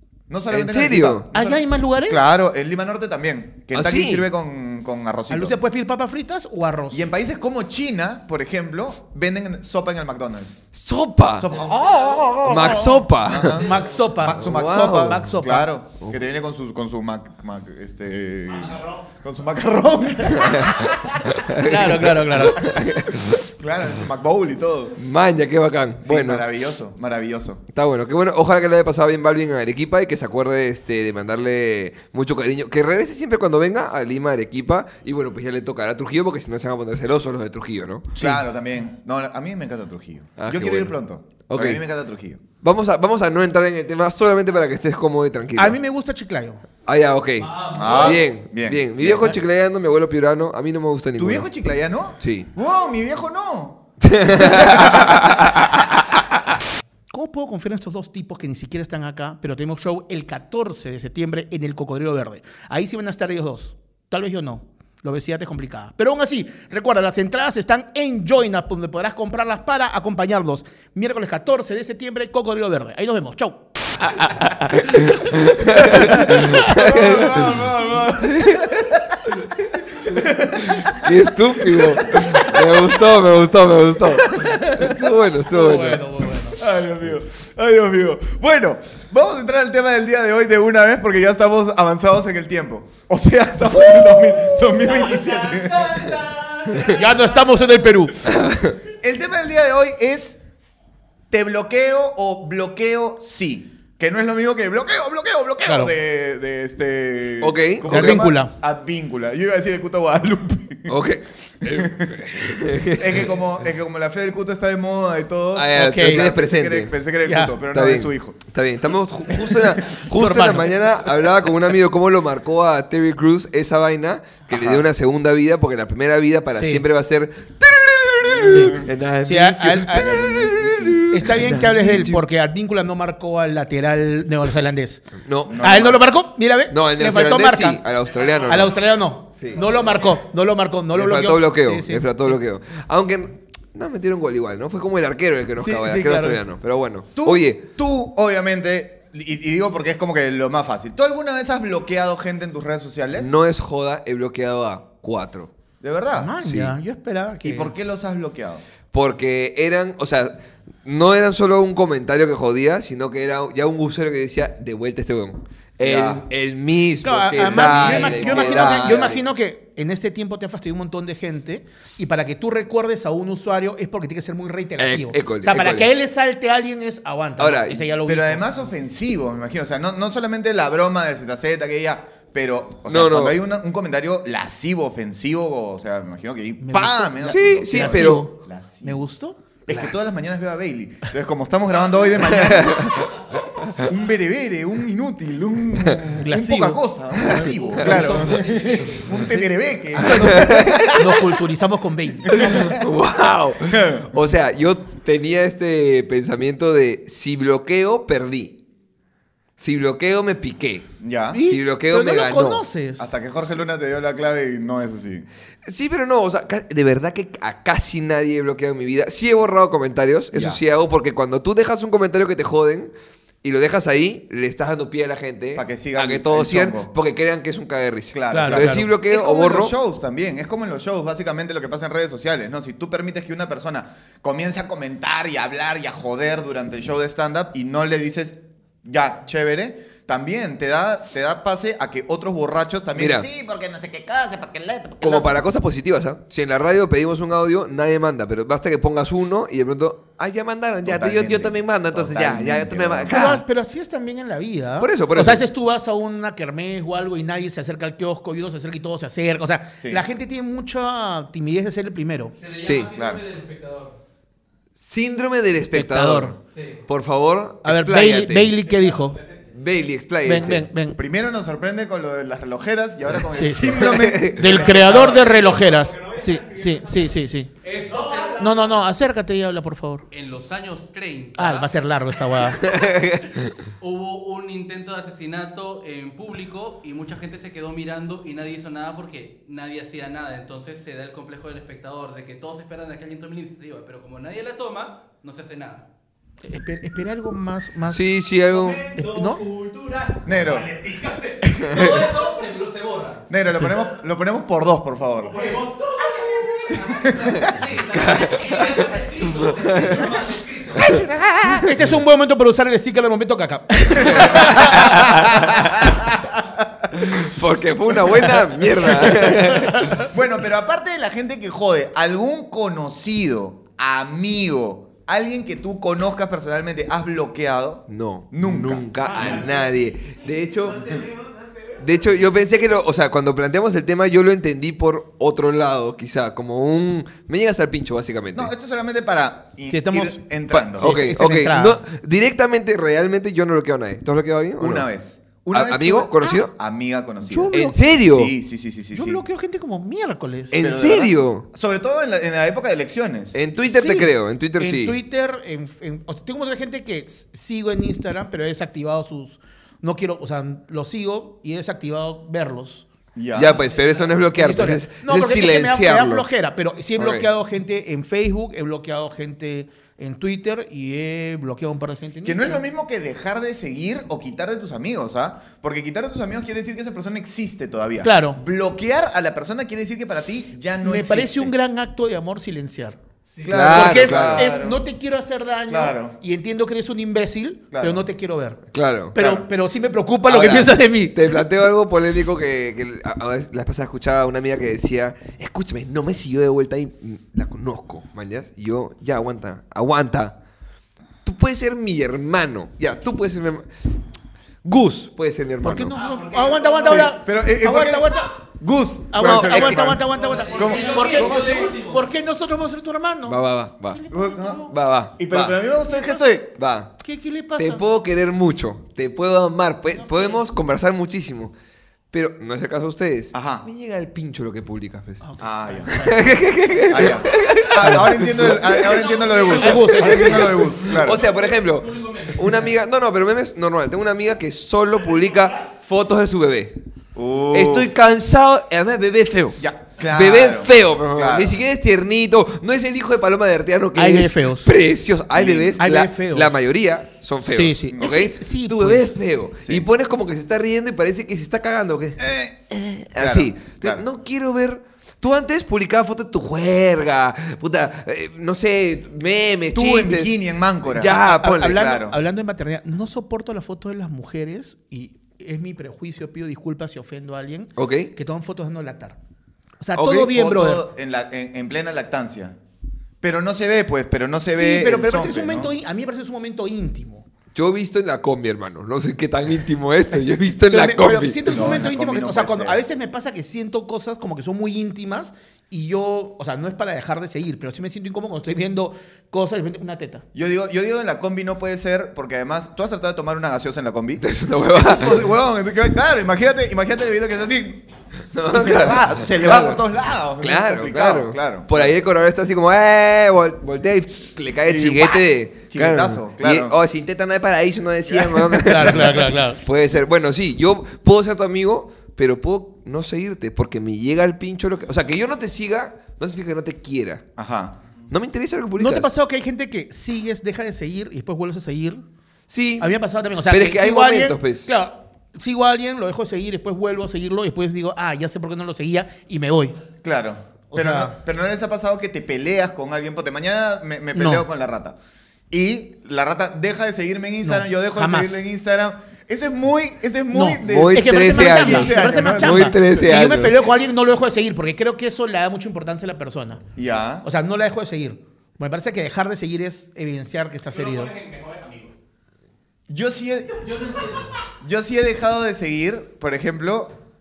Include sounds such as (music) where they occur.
No solamente ¿En serio? Arequipa, no ¿Allá hay solamente- más lugares? Claro, en Lima Norte también. Que ¿Ah, sí? sirve con, con ¿A arrocito. Lucia puedes pedir papas fritas o arroz? Y en países como China, por ejemplo, venden sopa en el McDonald's. Sopa. Sopa. Ah. ¡Oh, oh, oh, oh! Max Sopa. Ajá. Mac sopa. Ma- su Wow. Oh. maxopa. Maxopa. Claro. Que te viene con su, con su mac, mac- este... Con su macarrón. (laughs) Claro, claro, claro. claro, su macbowl y todo. Maña, qué bacán. Sí, bueno, maravilloso, maravilloso. está bueno. Qué bueno. Ojalá que le haya pasado bien Balvin a Arequipa y que se acuerde este, de mandarle mucho cariño. Que regrese siempre cuando venga a Lima, Arequipa. Y bueno, pues ya le tocará a Trujillo porque si no se van a poner celosos los de Trujillo, ¿no? Claro, también. No, a mí me encanta Trujillo. Ah, Yo qué quiero ir bueno. pronto. Ok. A mí me encanta Trujillo. Vamos a, vamos a no entrar en el tema solamente para que estés cómodo y tranquilo. A mí me gusta Chiclayo. Ah, ya, ok. Ah, bien, bien, bien. Mi viejo chicleando, mi abuelo piurano, a mí no me gusta ninguno. ¿Tu viejo chiclayano? Sí. ¡Wow, mi viejo no! ¿Cómo puedo confiar en estos dos tipos que ni siquiera están acá, pero tenemos show el 14 de septiembre en el Cocodrilo Verde? Ahí sí van a estar ellos dos. Tal vez yo no. La obesidad es complicada. Pero aún así, recuerda, las entradas están en Joinup, donde podrás comprarlas para acompañarlos. Miércoles 14 de septiembre, Cocodrilo Verde. Ahí nos vemos. Chau. Ah, Qué (laughs) estúpido. (laughs) me gustó, me gustó, me gustó. Estuvo bueno, estuvo bueno. Ay, Dios mío. Ay, Dios mío. Bueno, vamos a entrar al tema del día de hoy de una vez porque ya estamos avanzados en el tiempo. O sea, estamos en el 2000 2027. Ya no estamos en el Perú. El tema del día de hoy es te bloqueo o bloqueo sí. Que no es lo mismo que bloqueo, bloqueo, bloqueo Claro. de, de este... Ok, ¿cómo se ok. Advíncula. llama? Advíncula. Yo iba a decir el cuto Guadalupe. (laughs) Ok. es, que como, es que como la fe del cuto está de moda y todo... Ah, ya, Ok. lo tienes es pensé, que presente. era, pensé que era el Ya. cuto, pero Está no bien. es su hijo. Está bien. Estamos ju- justo en la, justo en la hermano. mañana hablaba con un amigo cómo lo marcó a Terry Cruz esa vaina que le dio una segunda vida porque la primera vida para Sí. siempre va a ser En la Sí, a- misión. a- a- está bien que hables de él, porque Advíncula no marcó al lateral neozelandés. No. ¿A él no lo marcó? Mira, ve. No, al le faltó neozelandés marca. sí, al australiano Al no. australiano no. No lo marcó, no lo marcó, no Le lo bloqueó. faltó bloqueo, Sí, sí. le faltó bloqueo. Aunque no metieron gol igual, ¿no? Fue como el arquero el que nos Sí, cagó, el sí, arquero claro. australiano. Pero bueno. Tú, Oye, Tú, obviamente, y, y digo porque es como que lo más fácil. ¿Tú alguna vez has bloqueado gente en tus redes sociales? no es joda, he bloqueado a cuatro. ¿De verdad? Ah, Man, Sí. ya, yo esperaba que. ¿Y por qué los has bloqueado? Porque eran, o sea, no eran solo un comentario que jodía, sino que era ya un usuario que decía, de vuelta este weón. El, Ya. el mismo. Claro, que además, dale, yo, imag- que yo imagino que, dale. yo imagino (laughs) que en este tiempo te ha fastidiado un montón de gente y para que tú recuerdes a un usuario es porque tiene que ser muy reiterativo. Eh, école, o sea, para école. que él le salte a alguien es aguanta. Ahora, este ya lo Pero ubico. además ofensivo, me imagino. O sea, no, no solamente la broma de ZZ que ella. Pero, o sea, No, no. cuando hay una- un comentario lascivo, ofensivo, o sea, me imagino que ahí, Me ¡pam! gustó. ¿no? Sí, sí, Lascivo. pero. Lascivo. ¿Me gustó? Es que todas las mañanas veo a Bailey. Entonces, como estamos grabando hoy de (laughs) mañana, un berebere, un inútil, un, un Lascivo. poca cosa, un lascivo, claro. un teterebeque. Nos culturizamos con Bailey. ¡Wow! O sea, yo tenía este pensamiento de: si bloqueo, perdí. Si bloqueo, me piqué. ya. Sí. Ah, Si bloqueo, pero me no ganó. lo conoces. Hasta que Jorge Luna te dio la clave y no es así. Sí, pero no, o sea, ca- de verdad que a casi nadie he bloqueado en mi vida. Sí he borrado comentarios, eso Ya. sí hago, porque cuando tú dejas un comentario que te joden y lo dejas ahí, le estás dando pie a la gente Pa' que sigan a que todos el sigan, chongo. porque crean que es un cague de risa. Claro, Claro, claro. Entonces sí claro. bloqueo es o como en borro. los shows también, es como en los shows, básicamente lo que pasa en redes sociales, ¿no? Si tú permites que una persona comience a comentar y a hablar y a joder durante el show de stand-up y no le dices, ya, chévere, también te da, te da pase a que otros borrachos también... Mira. Sí, porque no sé qué cosa, porque el otro, porque el Como otro". para cosas positivas, ¿ah? Si en la radio pedimos un audio, nadie manda, pero basta que pongas uno y de pronto, ah, ya mandaron, ya, yo, Totalmente. yo también mando, entonces ya, ya, yo también mando. Totalmente, Pero, ¡Ja! pero así es también en la vida. Por eso, por O sea, a eso. veces tú vas a una kermés o algo y nadie se acerca al kiosco y uno se acerca y todo se acerca. O sea, Sí. la gente tiene mucha timidez de ser el primero. Se le llama Sí, síndrome claro. del espectador. Síndrome del espectador. Espectador. Sí. Por favor, A ver, Bailey, expláyate. Bailey, ¿qué dijo? Bailey, expláyate. Ven, ven, ven. Primero nos sorprende con lo de las relojeras y ahora con Sí. el síndrome... (laughs) Del creador de relojeras. Sí, sí, sí, sí, sí. Esto se- No, no, no, acércate y habla, por favor. En los años 30 Ah, va a ser largo esta hueá. (laughs) hubo un intento de asesinato en público y mucha gente se quedó mirando y nadie hizo nada porque nadie hacía nada. Entonces se da el complejo del espectador de que todos esperan a que alguien tome la iniciativa, pero como nadie la toma, no se hace nada. Espera, espera algo más, más. Sí, sí, algo. ¿No? Cultura. Negro. Vale, picaste. (laughs) Todo eso se, lo- se borra. Negro, lo ponemos, lo ponemos por dos, por favor. (laughs) Oye, vos- Sí, la gente que no está escrito, no está escrito. Este es un buen momento para usar el sticker del momento caca. Porque fue una buena (laughs) mierda. Bueno, pero aparte de la gente que jode, algún conocido, amigo, alguien que tú conozcas personalmente, ¿has bloqueado? No, Nunca. nunca a nadie. De hecho, de hecho, yo pensé que lo, o sea, cuando planteamos el tema, yo lo entendí por otro lado, quizá, como un, me llegas al pincho, básicamente. No, esto es solamente para i- Sí, estamos- ir entrando. Pa- ok, Esta es la ok. entrada. No, directamente, realmente, yo no bloqueo a nadie. ¿Tú has bloqueado a alguien? o Una no? vez. Una ¿A- vez amigo? tuve- ¿Conocido? Ah, Amiga conocida. Yo ¿En serio? Sí, sí, sí, sí, sí. Yo sí. bloqueo gente como miércoles. ¿En Pero de serio? verdad, sobre todo en la, en la época de elecciones. En Twitter te Sí. creo, en Twitter sí. En Twitter, en, en- o sea, tengo un montón de gente que s- sigo en Instagram, pero he desactivado sus. No quiero, o sea, los sigo y he desactivado verlos. Ya, pues, pero eso no es bloquear, Historia. pues, es, no, es porque es que me da- me da, silenciarlo. flojera, pero sí he Ok. bloqueado gente en Facebook, he bloqueado gente en Twitter y he bloqueado un par de gente en Que no es lo Instagram. mismo que dejar de seguir o quitar de tus amigos, ¿ah? Porque quitar de tus amigos quiere decir que esa persona existe todavía. Claro. Bloquear a la persona quiere decir que para ti ya no me existe. parece un gran acto de amor silenciar. Claro, Porque es, claro. es, no te quiero hacer daño Claro. y entiendo que eres un imbécil, Claro. pero no te quiero ver. Claro. Pero, Claro. pero sí me preocupa lo que Ahora, piensas de mí. Te planteo algo polémico que, que a- a veces la pasada escuchaba a una amiga que decía, escúchame, no me siguió de vuelta y mm, la conozco, mañas. Y yo, ya, aguanta, aguanta. Tú puedes ser mi hermano. Ya, tú puedes ser mi hermano. Gus puede ser mi hermano. ¿Por qué no? Ah, no? porque- aguanta, aguanta, Sí, aguanta. pero, eh, eh, ¿por qué? aguanta, aguanta. Gus. Aguanta, es que- aguanta, aguanta, aguanta, aguanta. ¿Cómo? ¿Por qué, ¿Cómo por qué- así? por qué nosotros vamos a ser tu hermano? Va, va, va, va. Ajá. Va, va. Y pero, va, pero a mí me gustó el gesto de. va. ¿Qué, qué le pasa? Te puedo querer mucho, te puedo amar, pe- podemos conversar muchísimo. Pero no es el caso de ustedes. Ajá. Me llega el pincho lo que publicas, pues. Ah, ok. Ah, ya. Ah, ya. Ah, ahora, entiendo el- ah, ahora entiendo lo de Gus. El Gus, el Ahora entiendo lo de Gus, claro. O sea, por ejemplo, una amiga, no, no, pero memes normal. Tengo una amiga que solo publica fotos de su bebé. Uh, Estoy cansado, además bebé feo. Ya, claro. Bebé feo, pero Claro. ni siquiera es tiernito, no es el hijo de Paloma de Arteano que Hay es bebés feos. precioso. Hay Sí. bebés, Hay la, bebés feos. la mayoría son feos. Sí, sí. ¿ok? Es que sí, tu pues. bebé es feo. Sí. Y pones como que se está riendo y parece que se está cagando. ¿ok? Eh, Así. Claro, claro. No quiero ver. Tú antes publicabas fotos de tu juerga, puta, eh, no sé, memes, Tú en chistes. bikini, en Máncora. Ya, ponle, hablando, ah, claro. hablando de maternidad, no soporto las fotos de las mujeres y es mi prejuicio, pido disculpas si ofendo a alguien, ¿Ok? que toman fotos dando lactar. O sea, Ok, todo bien, Foto brother. En, la- en- en plena lactancia. Pero no se ve, pues, pero no se sí, ve. pero, el pero parece zompe, un ¿no? momento, í- a mí me parece un momento íntimo. Yo he visto en la combi, hermano. No sé qué tan íntimo es, pero yo he visto en Pero la me- combi. pero siento que es un No, en momento la íntimo. combi que- no o sea, puede cuando- ser. a veces me pasa que siento cosas como que son muy íntimas y yo, o sea, no es para dejar de seguir, pero sí me siento incómodo cuando estoy viendo cosas, de repente, una teta. Yo digo, yo digo en la combi no puede ser, porque además, ¿tú has tratado de tomar una gaseosa en la combi? (laughs) (laughs) Es una huevada. Pues, huevón, es que- claro, imagínate, imagínate el video que es así. (laughs) No, Se le claro. va, se le Claro. va por todos lados. Es Claro, complicado, claro, claro. Por ahí el coronel está así como, eh, vol- voltea y pss, le cae el Y chiguete. ¡guas! Chiguetazo, claro. Y, oh, si intenta no hay paraíso, no decían, weón. (laughs) claro, claro, claro. Puede ser. Bueno, sí, yo puedo ser tu amigo, pero puedo no seguirte porque me llega el pincho lo que... O sea, que yo no te siga, no significa que no te quiera. Ajá. No me interesa lo que (laughs) ¿No publicas. te ha pasado que hay gente que sigues, deja de seguir y después vuelves a seguir? Sí. A mí me ha pasado también. O sea, Pero es que hay sigo a alguien- momentos, pues. Claro, sigo a alguien, lo dejo de seguir, después vuelvo a seguirlo y después digo, ah, ya sé por qué no lo seguía y me voy. Claro. O Pero, sea- no, pero no les ha pasado que te peleas con alguien. Porque mañana me, me No. peleo con la rata. Y la rata deja de seguirme en Instagram, No, yo dejo jamás. de seguirme en Instagram. Ese es muy, ese es muy, no. de- muy es que me parece 13 más chamba. años. me parece más 15 chamba. años, Muy 13 si yo me años. peleo con alguien, no lo dejo de seguir porque creo que eso le da mucha importancia a la persona. Ya. O sea, no la dejo de seguir. Me parece que dejar de seguir es evidenciar que estás Tú lo herido. pones en mejores amigos. Yo sí he, Yo no entiendo. Yo sí he dejado de seguir, por ejemplo,